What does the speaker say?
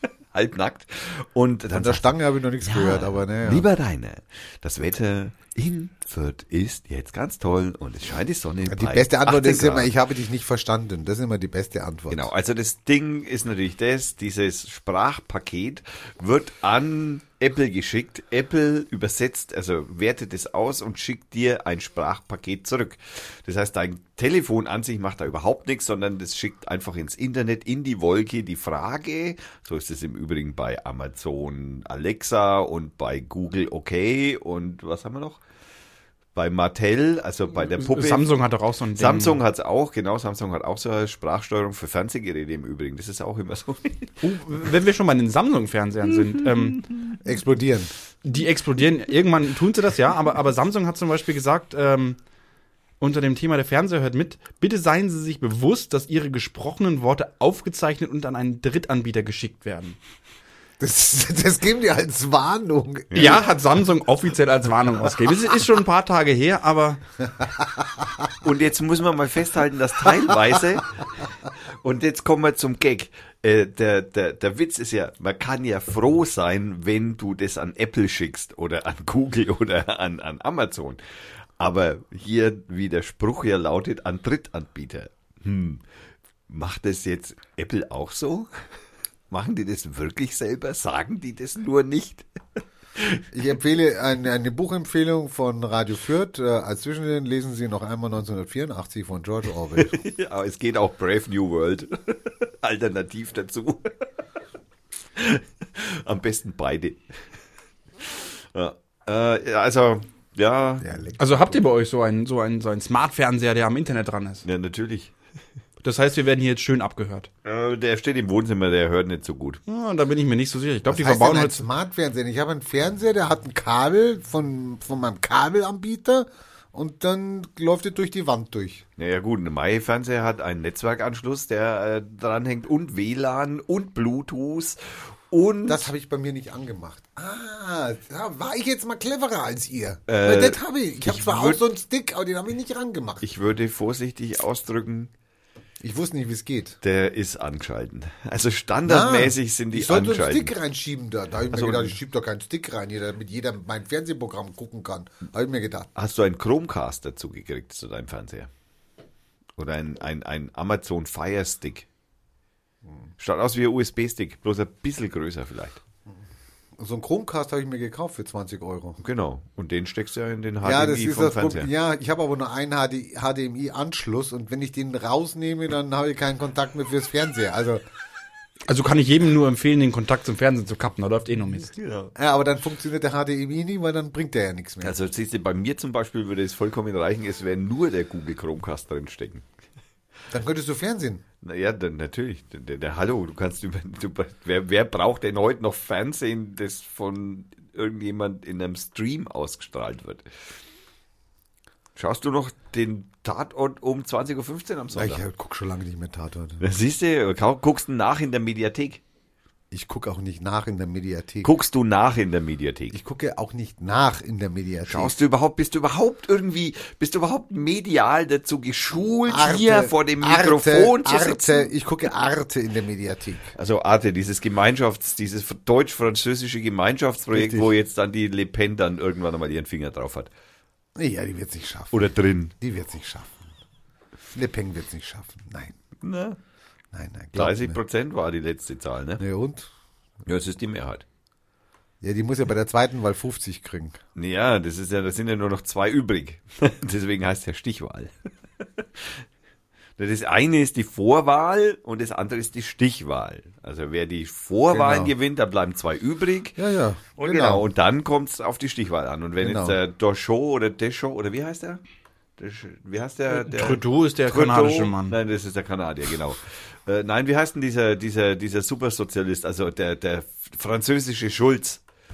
halbnackt. Und dann An der sagt Stange habe ich noch nichts gehört, aber ne. Lieber Rainer, das Wetter in Fürth ist jetzt ganz toll und es scheint die Sonne. Die beste Antwort 18 ist immer, ich habe dich nicht verstanden. Das ist immer die beste Antwort. Genau, also das Ding ist natürlich das, dieses Sprachpaket wird an Apple geschickt. Apple übersetzt, also wertet es aus und schickt dir ein Sprachpaket zurück. Das heißt, dein Telefon an sich macht da überhaupt nichts, sondern das schickt einfach ins Internet, in die Wolke die Frage. So ist es im Übrigen bei Amazon Alexa und bei Google OK und was haben wir noch? Bei Mattel, also bei der Puppe. Samsung hat doch auch so ein Ding. Samsung hat es auch, genau, Samsung hat auch so eine Sprachsteuerung für Fernsehgeräte im Übrigen. Das ist auch immer so. Oh, wenn wir schon bei den Samsung-Fernsehern sind, ähm, Explodieren. die explodieren. Irgendwann tun sie das, ja, aber, aber Samsung hat zum Beispiel gesagt, ähm, unter dem Thema der Fernseher hört mit, bitte seien Sie sich bewusst, dass Ihre gesprochenen Worte aufgezeichnet und an einen Drittanbieter geschickt werden. Das, das geben die als Warnung. Ja, hat Samsung offiziell als Warnung ausgegeben. Es ist schon ein paar Tage her, aber Und jetzt muss man mal festhalten, dass teilweise, und jetzt kommen wir zum Gag. Äh, der, der, der Witz ist ja, man kann ja froh sein, wenn du das an Apple schickst oder an Google oder an, an Amazon. Aber hier, wie der Spruch ja lautet, an Drittanbieter. Hm, macht das jetzt Apple auch so? Machen die das wirklich selber? Sagen die das nur nicht? Ich empfehle eine, eine Buchempfehlung von Radio Fürth. Äh, als Zwischendrin lesen Sie noch einmal 1984 von George Orwell. Aber es geht auch Brave New World. Alternativ dazu. Am besten beide. Ja, äh, also, ja, also habt ihr bei euch so einen so einen so einen Smart-Fernseher, der am Internet dran ist? ja, natürlich. Das heißt, wir werden hier jetzt schön abgehört. Äh, der steht im Wohnzimmer, der hört nicht so gut. Ja, da bin ich mir nicht so sicher. Ich glaube, die verbauen halt. Smart-Fernsehen? Ich habe einen Fernseher, der hat ein Kabel von, von meinem Kabelanbieter und dann läuft er durch die Wand durch. Naja gut, ein Mai-Fernseher hat einen Netzwerkanschluss, der äh, dranhängt und WLAN und Bluetooth und Das habe ich bei mir nicht angemacht. Ah, da war ich jetzt mal cleverer als ihr. Äh, Weil das habe ich. Ich habe zwar auch so einen Stick, aber den habe ich nicht rangemacht. Ich würde vorsichtig ausdrücken, wusste nicht, wie es geht. der ist angeschalten. Also standardmäßig sind die Ah, ich sollte so einen angeschalten. Stick reinschieben da. Da habe ich Also- mir gedacht, ich schiebe doch keinen Stick rein, damit jeder mein Fernsehprogramm gucken kann. Habe ich mir gedacht. Hast du einen Chromecast dazu gekriegt zu deinem Fernseher? Oder ein, ein, ein Amazon Fire Stick? Schaut aus wie ein USB-Stick, bloß ein bisschen größer vielleicht. So einen Chromecast habe ich mir gekauft für 20 Euro. Genau. Und den steckst du ja in den HDMI Ja, das ist vom das Fernseher. Problem. Ja, ich habe aber nur einen HD HDMI-Anschluss und wenn ich den rausnehme, dann habe ich keinen Kontakt mehr fürs Fernseher. Also, Also kann ich jedem nur empfehlen, den Kontakt zum Fernsehen zu kappen. Da läuft eh nur Mist. Ja. ja, aber dann funktioniert der HDMI nie, weil dann bringt der ja nichts mehr. Also siehst du, bei mir zum Beispiel würde es vollkommen reichen, es wäre nur der Google Chromecast drin stecken. Dann könntest du Fernsehen. Naja, dann natürlich. Der, der, Hallo, du kannst über, du, wer, wer braucht denn heute noch Fernsehen, das von irgendjemand in einem Stream ausgestrahlt wird? Schaust du noch den Tatort um 20.15 Uhr am Ja, ich Sonntag? guck schon lange nicht mehr Tatort. Ja, siehst du, guckst du nach in der Mediathek? Ich gucke auch nicht nach in der Mediathek. Guckst du nach in der Mediathek? Ich gucke auch nicht nach in der Mediathek. Schaust du überhaupt, bist du überhaupt irgendwie, bist du überhaupt medial dazu geschult, Arte, hier vor dem Mikrofon Arte, zu sitzen? Arte, ich gucke Arte in der Mediathek. Also Arte, dieses Gemeinschafts-, dieses deutsch-französische Gemeinschaftsprojekt, Richtig. wo jetzt dann die Le Pen dann irgendwann einmal ihren Finger drauf hat. Ja, die wird es nicht schaffen. Oder drin. Die wird es nicht schaffen. Le Pen wird es nicht schaffen. Nein, Na, nein, nein. glaub 30 mir. Prozent war die letzte Zahl, ne? Ja, und? Ja, es ist die Mehrheit. Ja, die muss ja bei der zweiten Wahl 50 kriegen. Ja, das ist ja, da sind ja nur noch zwei übrig. Deswegen heißt der Stichwahl. Das eine ist die Vorwahl und das andere ist die Stichwahl. Also wer die Vorwahlen Genau. gewinnt, da bleiben zwei übrig. Ja, ja. Und genau. und dann kommt es auf die Stichwahl an. Und wenn Genau. jetzt der Dochot oder Deschot oder wie heißt der? Wie heißt der? der Trudeau ist der Trudeau? kanadische Mann. Nein, das ist der Kanadier, genau. äh, nein, wie heißt denn dieser, dieser, dieser Supersozialist, also der, der französische Schulz?